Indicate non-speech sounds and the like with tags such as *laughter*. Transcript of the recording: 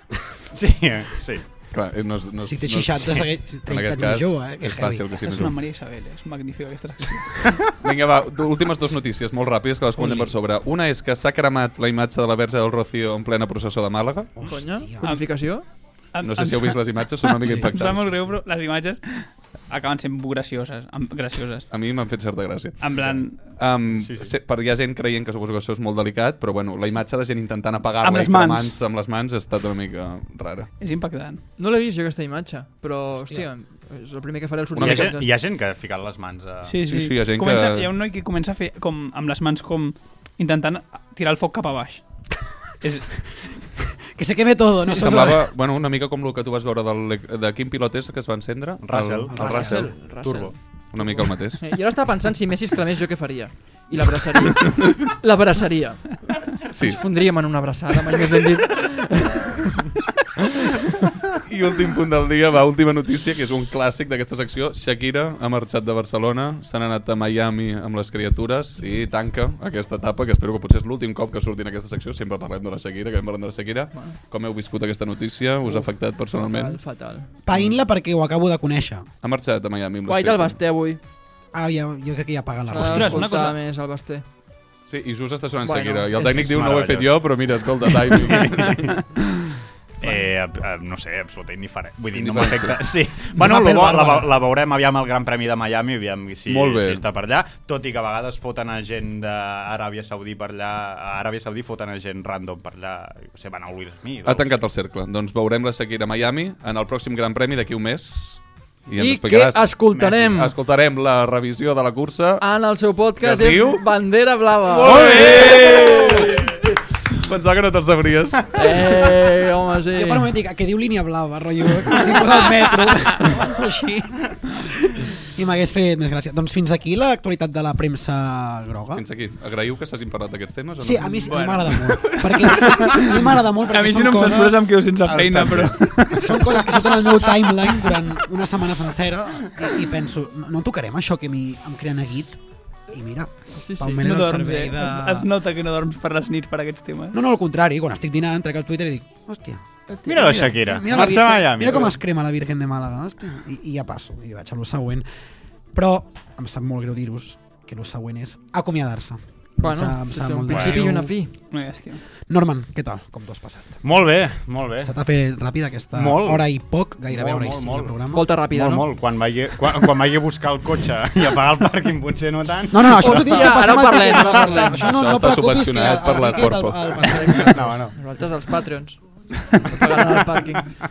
Sí, sí. Clar, eh, no és, no és, Si té no és- 60, sí. *laughs* segueix- En 30 aquest és més cas, jove, eh, que És heavy. fàcil que sí. Aquesta és més una jove. Maria Isabel, eh, és magnífica aquesta Vinga, va, d- últimes dues notícies, molt ràpides, que les comentem per sobre. Una és que s'ha cremat la imatge de la Verge del Rocío en plena processó de Màlaga. Conya? Ah, Purificació? No sé si heu vist les imatges, són una mica impactants. Em sap molt greu, però les imatges acaben sent gracioses. Amb, gracioses. A mi m'han fet certa gràcia. En plan- Um, sí, sí. Se, per hi ha gent creient que suposo que això és molt delicat, però bueno, la imatge de gent intentant apagar-la Amb i les mans. cremant-se amb les mans ha estat una mica rara. És impactant. No l'he vist jo aquesta imatge, però, hòstia, és el primer que faré al sortir. Hi ha, gent, hi ha gent que ha ficat les mans a... Sí, sí. Ah. sí, hi ha gent comença, que- Hi ha un noi que comença a fer com, amb les mans com intentant tirar el foc cap a baix. és... Que se queme todo, no No semblava, bueno, una mica com el que tu vas veure del, de quin pilot és que es va encendre? Russell. El, el, El Russell. Russell. Russell. Turbo. Una mica el mateix. Eh, jo ara estava pensant si Messi es clamés jo què faria. I l'abraçaria. L'abraçaria. Sí. Ens fondríem en una abraçada, mai més ben dit. I últim punt del dia, va, última notícia, que és un clàssic d'aquesta secció. Shakira ha marxat de Barcelona, s'ha anat a Miami amb les criatures i tanca aquesta etapa, que espero que potser és l'últim cop que surti en aquesta secció. Sempre parlem de la Shakira, que parlem de la Shakira. Com heu viscut aquesta notícia? Us ha afectat personalment? Fatal, Païn-la perquè ho acabo de conèixer. Ha marxat a Miami amb les Guaita el criatures. Basté avui. Ah, ja, jo crec que ja paga la S'ha ràdio. d'escoltar més el Basté. Sí, i just està sonant Bueno, bueno, Shakira. I és- el tècnic és diu, no ho he fet meravellós. jo, però mira, escolta, timing. Eh, ab- ab- no sé, absoluta indiferent. Vull dir, no Indiferència. m'afecta. *laughs* Sí. Anem Bueno, a lo pel bo, la, Bàrbara. la veurem aviam al Gran Premi de Miami, aviam si, Molt bé. si està per allà, tot i que a vegades foten a gent d'Aràbia Saudí per allà, a Aràbia Saudí foten a gent random per allà, jo sé, van a Will Smith. Ha tancat el cercle. Doncs veurem la Shakira a Miami en el pròxim Gran Premi d'aquí un mes. I ens que explicaràs- escoltarem. Messi. Ah, Escoltarem la revisió de la cursa. En el seu Que podcast es diu? és Bandera Blava. *laughs* Molt bé! Pensava que no te'l sabries. Eh, home, sí. Jo per un moment dic, "Ah, que diu línia blava, rotllo, com si fos el metro. *laughs* Així. I m'hagués fet més gràcia. Doncs fins aquí l'actualitat de la premsa groga. Fins aquí. Agraïu que s'hagin parlat d'aquests temes? O no? Ah. Sí, a mi sí, a mi m'agrada *laughs* molt. Perquè sí, a mi m'agrada molt A perquè mi si són no em coses- eh? censures em quedo sense feina, però... *laughs* Són coses que surten al meu timeline durant una setmana sencera i, i penso, no, no tocarem això que a mi em crea neguit? I mira, Sí, sí, Pau Mena no al dorms, eh? servei de- Es, es, nota que no dorms per les nits per aquests temes. No, no, al contrari, quan estic dinant, trec el Twitter i dic, hòstia... Mira la Shakira. la Marxa Virgen- a Miami. mira com es crema la Virgen de Màlaga, hòstia. I, i ja passo, i vaig a lo següent. Però em sap molt greu dir-vos que lo següent és acomiadar-se. Em Bueno, sap- em sap és un molt principi greu. i una fi. No, llàstima. Norman, què tal? Com t'ho has passat? Molt bé, molt bé. Se t'ha fet ràpida aquesta Molt. hora i poc, gairebé Molt, hora i molt, cinc molt. de programa. molt, Molt, quan vagi, quan, quan vagi a buscar el cotxe i a pagar el pàrquing, potser no tant. No, no, no, això t'ho dius que passa amb el temps, no parlem. Això no- Això no està preocupis que subvencionat el- el per la tiquet, el- Corpo. el passarem. No, no. Nosaltres, els Patreons. Pagaran el pàrquing.